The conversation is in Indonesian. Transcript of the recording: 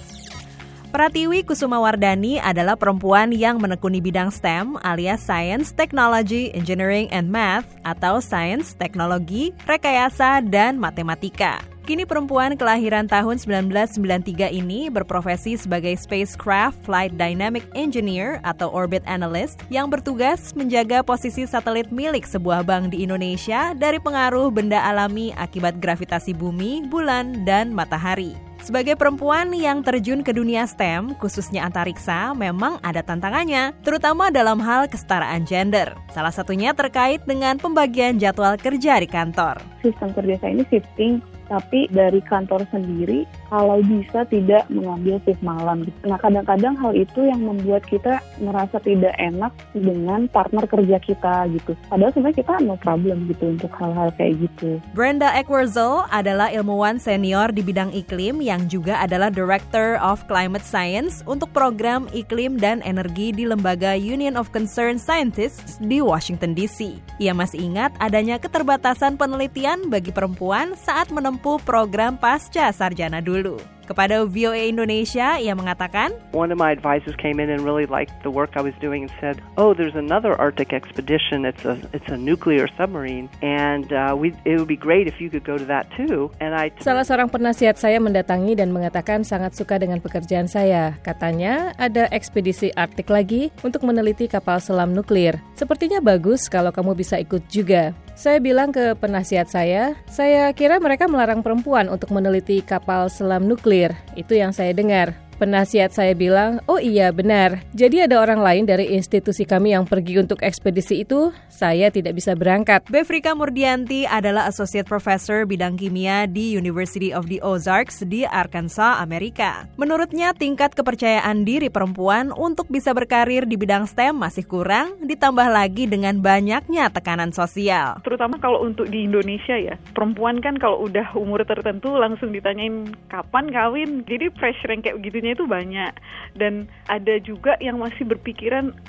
Pratiwi Kusumawardani adalah perempuan yang menekuni bidang STEM alias Science, Technology, Engineering, and Math atau Science, Teknologi, Rekayasa, dan Matematika. Kini perempuan kelahiran tahun 1993 ini berprofesi sebagai Spacecraft Flight Dynamic Engineer atau Orbit Analyst yang bertugas menjaga posisi satelit milik sebuah bank di Indonesia dari pengaruh benda alami akibat gravitasi bumi, bulan, dan matahari. Sebagai perempuan yang terjun ke dunia STEM, khususnya antariksa, memang ada tantangannya, terutama dalam hal kesetaraan gender. Salah satunya terkait dengan pembagian jadwal kerja di kantor. Sistem kerja saya ini shifting tapi dari kantor sendiri kalau bisa tidak mengambil shift malam. Nah kadang-kadang hal itu yang membuat kita merasa tidak enak dengan partner kerja kita gitu. Padahal sebenarnya kita no problem gitu untuk hal-hal kayak gitu. Brenda Eckwerzel adalah ilmuwan senior di bidang iklim yang juga adalah Director of Climate Science untuk program iklim dan energi di lembaga Union of Concerned Scientists di Washington DC. Ia masih ingat adanya keterbatasan penelitian bagi perempuan saat menemukan menempuh program pasca sarjana dulu. Kepada VOA Indonesia, ia mengatakan, One of my advisors came in and really liked the work I was doing and said, "Oh, there's another Arctic expedition. It's a it's a nuclear submarine, and uh, we it would be great if you could go to that too." And I Salah seorang penasihat saya mendatangi dan mengatakan sangat suka dengan pekerjaan saya. Katanya ada ekspedisi Arktik lagi untuk meneliti kapal selam nuklir. Sepertinya bagus kalau kamu bisa ikut juga. Saya bilang ke penasihat saya, saya kira mereka melarang perempuan untuk meneliti kapal selam nuklir. Itu yang saya dengar. Penasihat saya bilang, oh iya benar. Jadi ada orang lain dari institusi kami yang pergi untuk ekspedisi itu, saya tidak bisa berangkat. Befrika Murdianti adalah Associate Professor bidang kimia di University of the Ozarks di Arkansas, Amerika. Menurutnya tingkat kepercayaan diri perempuan untuk bisa berkarir di bidang STEM masih kurang, ditambah lagi dengan banyaknya tekanan sosial. Terutama kalau untuk di Indonesia ya, perempuan kan kalau udah umur tertentu langsung ditanyain kapan kawin, jadi pressure yang kayak begitu itu banyak. Dan ada juga yang masih berpikiran